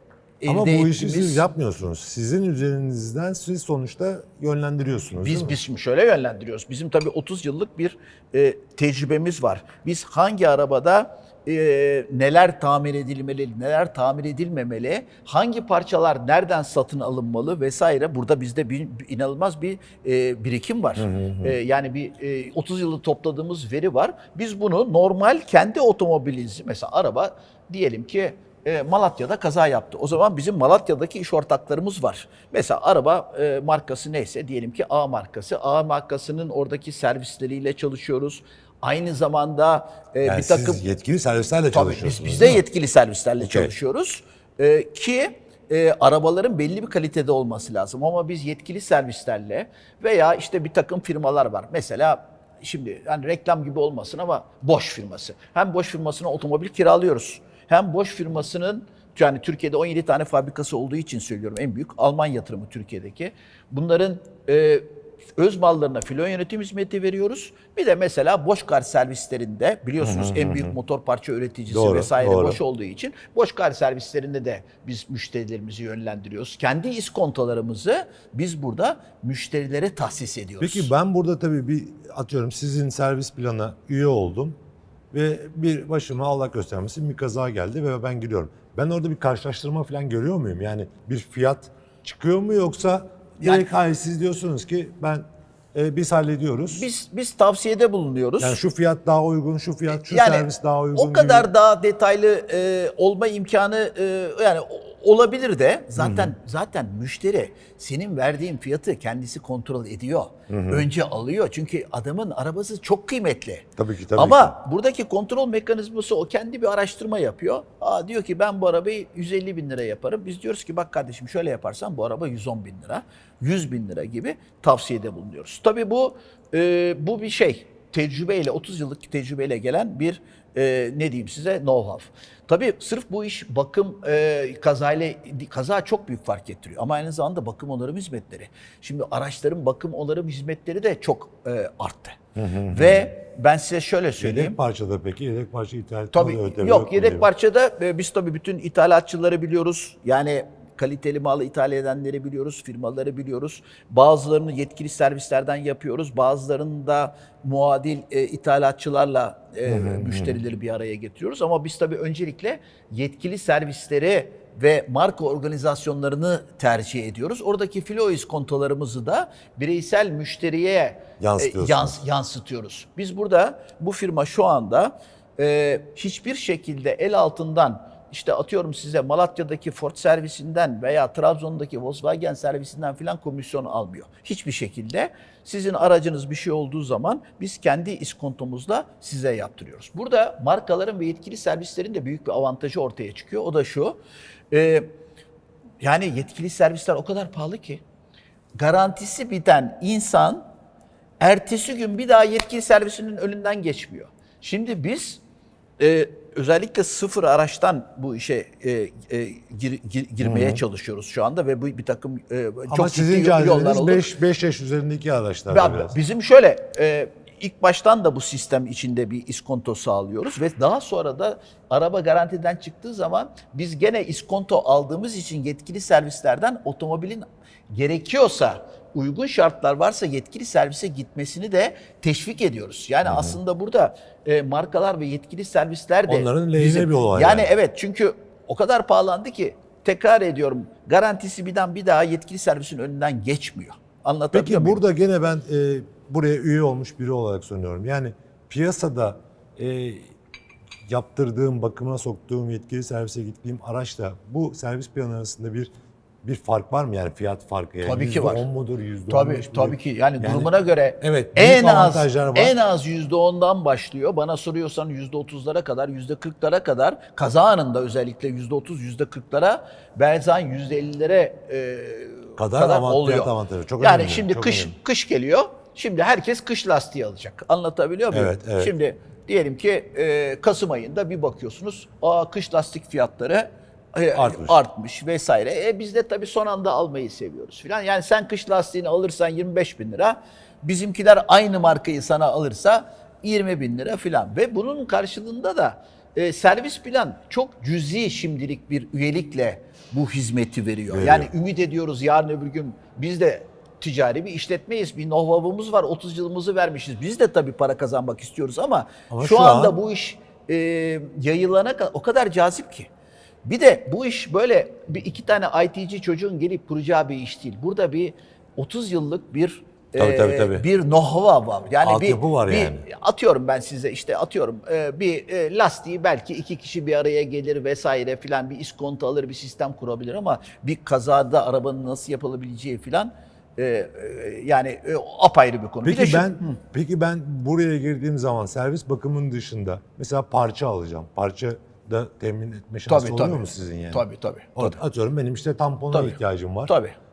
Ama elde bu işi ettiğimiz- siz yapmıyorsunuz. Sizin üzerinizden siz sonuçta yönlendiriyorsunuz Biz biz şimdi şöyle yönlendiriyoruz. Bizim tabii 30 yıllık bir e, tecrübemiz var. Biz hangi arabada e, neler tamir edilmeli, neler tamir edilmemeli, hangi parçalar nereden satın alınmalı vesaire. Burada bizde bir, inanılmaz bir e, birikim var. E, yani bir e, 30 yıllık topladığımız veri var. Biz bunu normal kendi otomobilinizi mesela araba diyelim ki e, Malatya'da kaza yaptı. O zaman bizim Malatya'daki iş ortaklarımız var. Mesela araba e, markası neyse diyelim ki A markası. A markasının oradaki servisleriyle çalışıyoruz. Aynı zamanda e, Yani bir takım siz yetkili servislerle Tabii çalışıyorsunuz. biz, biz de yetkili servislerle Okey. çalışıyoruz. Ee, ki e, arabaların belli bir kalitede olması lazım. Ama biz yetkili servislerle veya işte bir takım firmalar var. Mesela şimdi hani reklam gibi olmasın ama Bosch firması. Hem Bosch firmasına otomobil kiralıyoruz. Hem Bosch firmasının yani Türkiye'de 17 tane fabrikası olduğu için söylüyorum en büyük Alman yatırımı Türkiye'deki. Bunların e, öz mallarına filo yönetim hizmeti veriyoruz. Bir de mesela Bosch Car servislerinde biliyorsunuz en büyük motor parça üreticisi Doğru, vesaire doğru. Bosch olduğu için Bosch Car servislerinde de biz müşterilerimizi yönlendiriyoruz. Kendi iskontolarımızı biz burada müşterilere tahsis ediyoruz. Peki ben burada tabii bir atıyorum sizin servis plana üye oldum ve bir başıma Allah göstermesin bir kaza geldi ve ben gidiyorum. Ben orada bir karşılaştırma falan görüyor muyum? Yani bir fiyat çıkıyor mu yoksa Yani- direkt hayır siz diyorsunuz ki ben e, biz hallediyoruz. biz biz tavsiyede bulunuyoruz. yani şu fiyat daha uygun, şu fiyat, şu Yani servis daha uygun O kadar gibi. daha detaylı e, olma imkanı e, yani olabilir de zaten zaten müşteri senin verdiğin fiyatı kendisi kontrol ediyor. Önce alıyor çünkü adamın arabası çok kıymetli. Tabii ki, tabii Ama buradaki kontrol mekanizması o kendi bir araştırma yapıyor. Aa diyor ki ben bu arabayı 150 bin lira yaparım. Biz diyoruz ki bak kardeşim şöyle yaparsan bu araba 110 bin lira, 100 bin lira gibi tavsiyede bulunuyoruz. Tabii bu e, bu bir şey tecrübeyle 30 yıllık tecrübeyle gelen bir e, ne diyeyim size know-how. Tabii sırf bu iş bakım e, kazayla kaza çok büyük fark ettiriyor ama aynı zamanda bakım onarım hizmetleri. Şimdi araçların bakım onarım hizmetleri de çok e, arttı. Ve ben size şöyle söyleyeyim. Yedek parçada peki yedek parça ithalatında Tabii ödeme yok mu yedek parçada e, biz tabii bütün ithalatçıları biliyoruz. Yani kaliteli malı ithal edenleri biliyoruz, firmaları biliyoruz. Bazılarını yetkili servislerden yapıyoruz. Bazılarını da muadil e, ithalatçılarla e, müşterileri bir araya getiriyoruz. Ama biz tabii öncelikle yetkili servisleri ve marka organizasyonlarını tercih ediyoruz. Oradaki filo iskontolarımızı da bireysel müşteriye e, yans- yansıtıyoruz. Biz burada bu firma şu anda e, hiçbir şekilde el altından işte atıyorum size Malatya'daki Ford servisinden veya Trabzon'daki Volkswagen servisinden filan komisyon almıyor. Hiçbir şekilde sizin aracınız bir şey olduğu zaman biz kendi iskontomuzla size yaptırıyoruz. Burada markaların ve yetkili servislerin de büyük bir avantajı ortaya çıkıyor. O da şu. e, yani yetkili servisler o kadar pahalı ki garantisi biten insan ertesi gün bir daha yetkili servisinin önünden geçmiyor. Şimdi biz e, özellikle sıfır araçtan bu işe e, e, gir- gir- girmeye çalışıyoruz şu anda ve bu bir takım e, Ama çok sizin ciddi yollar olur. 5 5 yaş üzerindeki araçlarda Ya biraz. Bizim şöyle e, ilk baştan da bu sistem içinde bir iskonto sağlıyoruz ve daha sonra da araba garantiden çıktığı zaman biz gene iskonto aldığımız için yetkili servislerden otomobilin gerekiyorsa uygun şartlar varsa yetkili servise gitmesini de teşvik ediyoruz. Yani aslında burada e, markalar ve yetkili servisler de Onların lehine bir olay Yani yani. evet çünkü o kadar pahalandı ki tekrar ediyorum garantisi birden bir daha yetkili servisin önünden geçmiyor. Anlatabiliyor Peki muyum? burada gene ben e, buraya üye olmuş biri olarak söylüyorum. Yani piyasada e, yaptırdığım, bakımına soktuğum, yetkili servise gittiğim araçla bu servis planı arasında bir bir fark var mı yani fiyat farkı? Yani Tabii ki var. %10 mudur, %15 Tabii midir? tabii ki yani, durumuna göre evet, en az var. en az yüzde ondan başlıyor. Bana soruyorsan yüzde otuzlara kadar, yüzde kırklara kadar kaza anında özellikle yüzde otuz, yüzde kırklara bazen yüzde ellilere e, Kadar kadar, avant- oluyor. fiyat avantajı. Çok yani önemli, şimdi çok kış önemli. kış geliyor. Şimdi herkes kış lastiği alacak. Anlatabiliyor muyum? Evet, evet. Şimdi diyelim ki e, Kasım ayında bir bakıyorsunuz. Aa kış lastik fiyatları e, Artmış. artmış vesaire. E biz de tabii son anda almayı seviyoruz filan. Yani sen kış lastiğini alırsan 25 bin lira. Bizimkiler aynı markayı sana alırsa 20 bin lira filan. Ve bunun karşılığında da e, servis plan çok cüzi şimdilik bir üyelikle bu hizmeti veriyor. Veriyor. Yani ümit ediyoruz yarın öbür gün biz de ticari bir işletmeyiz. Bir know-how'umuz var. 30 yılımızı vermişiz. Biz de tabii para kazanmak istiyoruz ama, Ama şu, şu anda an- bu iş e, yayılana kadar o kadar cazip ki. Bir de bu iş böyle bir iki tane IT'ci çocuğun gelip kuracağı bir iş değil. Burada bir 30 yıllık bir Tabii, e, tabii, tabii. bir know-how var. Yani Altyapı bir, var bir- yani. atıyorum ben size işte atıyorum e, bir e, lastiği belki iki kişi bir araya gelir vesaire filan bir iskonto alır bir sistem kurabilir ama bir kazada arabanın nasıl yapılabileceği filan e, e, yani e, apayrı bir konu. Bir Peki şu- ben peki ben buraya girdiğim zaman servis bakımının dışında mesela parça alacağım. Parça da temin etme şansı tabii oluyor tabii. mu sizin yani? Tabii tabii. O- tabii. Atıyorum benim işte tampona Tabii. ihtiyacım var. Tabii.